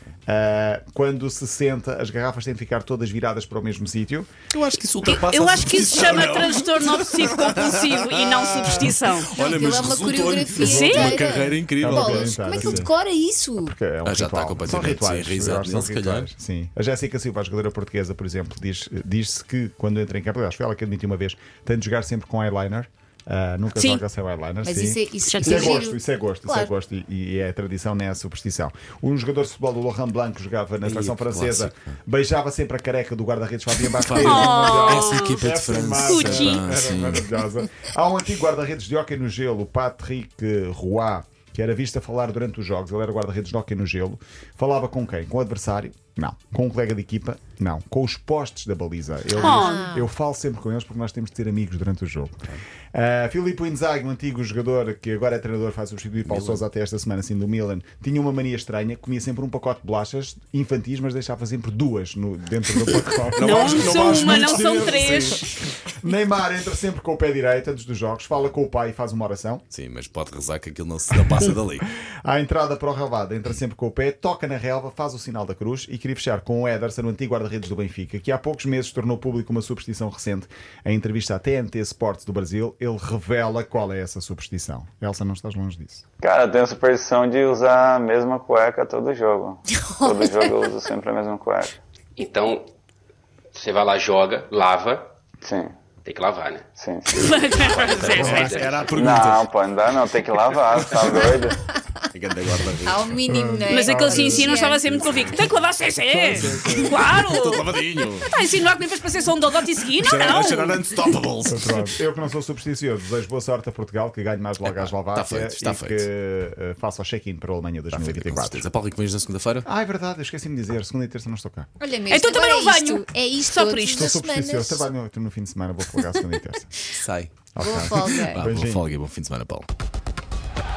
Ah, quando se senta, as garrafas têm de ficar todas viradas para o mesmo sítio. Eu acho que isso Eu, ultrapassa eu a acho que isso se superstição, chama não? transtorno obsessivo compulsivo e não substituição. Olha, mas Aquilo é uma resultou-lhe coreografia resultou-lhe uma inteira. carreira incrível. Bolas. Sim. Como é que ele decora isso? Porque é um Ah, já ritual. está completamente São rituais, sem risada eu acho que são nele, se calhar. rituais, Sim. A Jéssica Silva, a jogadora portuguesa, por exemplo, diz- diz-se que quando entra em campo, aliás, foi ela que admitiu uma vez, tem de jogar sempre com eyeliner. Ah, nunca Sim. joga sem eyeliner. Mas sim. isso é- isso- Já Isso é tinha gosto, giro. isso é gosto, isso é Claro. gosto e, e é tradição, não é superstição. Um jogador de futebol do Laurent Blanc que jogava na seleção que francesa, clássico. beijava sempre a careca do guarda-redes Fabien Barthez. Fabien. Oh. Mundial. Essa equipa é de Essa França, imagem, Cuti. pá, era Sim. É maravilhosa. Há um antigo guarda-redes de hóquei no gelo, Patrick eh, Roy, que era visto a falar durante os jogos. Ele era guarda-redes de hóquei no gelo. Falava com quem? Com o adversário. Não. Com um colega de equipa, não. Com os postes da baliza. Eu, Oh. eu falo sempre com eles porque nós temos de ter amigos durante o jogo. Uh, Filipe Inzaghi, um antigo jogador que agora é treinador, faz substituir Paulo Sousa até esta semana, assim, do Milan, tinha uma mania estranha, comia sempre um pacote de bolachas infantis, mas deixava sempre duas no, dentro do pacote. Não, acho- não são acho uma, muito não são dinheiro, três. Neymar entra sempre com o pé direito antes dos jogos, fala com o pai e faz uma oração. Sim, mas pode rezar que aquilo não se não passa dali. À entrada para o Ravada, entra sempre com o pé, toca na relva, faz o sinal da cruz e queria fechar com o Ederson, o antigo guarda-redes do Benfica, que há poucos meses tornou público uma superstição recente. Em entrevista à TNT Sports do Brasil, ele revela qual é essa superstição. Elsa, não estás longe disso. Cara, eu tenho a superstição de usar a mesma cueca todo jogo. todo jogo eu uso sempre a mesma cueca. Então, você vai lá, joga, lava. Sim, Tem que lavar, né? sim, sim. Era a pergunta. Não, pô, não dá não, tem que lavar, você tá doido? Grande guarda-redes. Ao mínimo, não é? Mas aquele sim, sim, Higiene. não estava sempre convicto. Tem que lavar CC! Claro! Todo lavadinho. Está a insinuar que me fez parecer só um dodote e seguir? Não, Cheirar- não! cheirar unstoppables. Pronto, eu que não sou supersticioso, desejo boa sorte a Portugal, que ganhe mais logo à Eslováquia está tá feito, está e feito. que eh, faça o check-in para a Alemanha Está feito, com 2024. certeza. Paulo Rico, vens na segunda-feira? Ah, é verdade, eu esqueci-me de dizer, segunda e terça não estou cá. Olha mesmo, Então também agora não é isto, venho. É isto Só por todas isto. as Sou supersticioso, semanas. trabalho no, no fim de semana, vou folgar segunda e terça. Sai. Boa folga. Vá, boa Beijinho. folga e bom fim de semana, Paulo.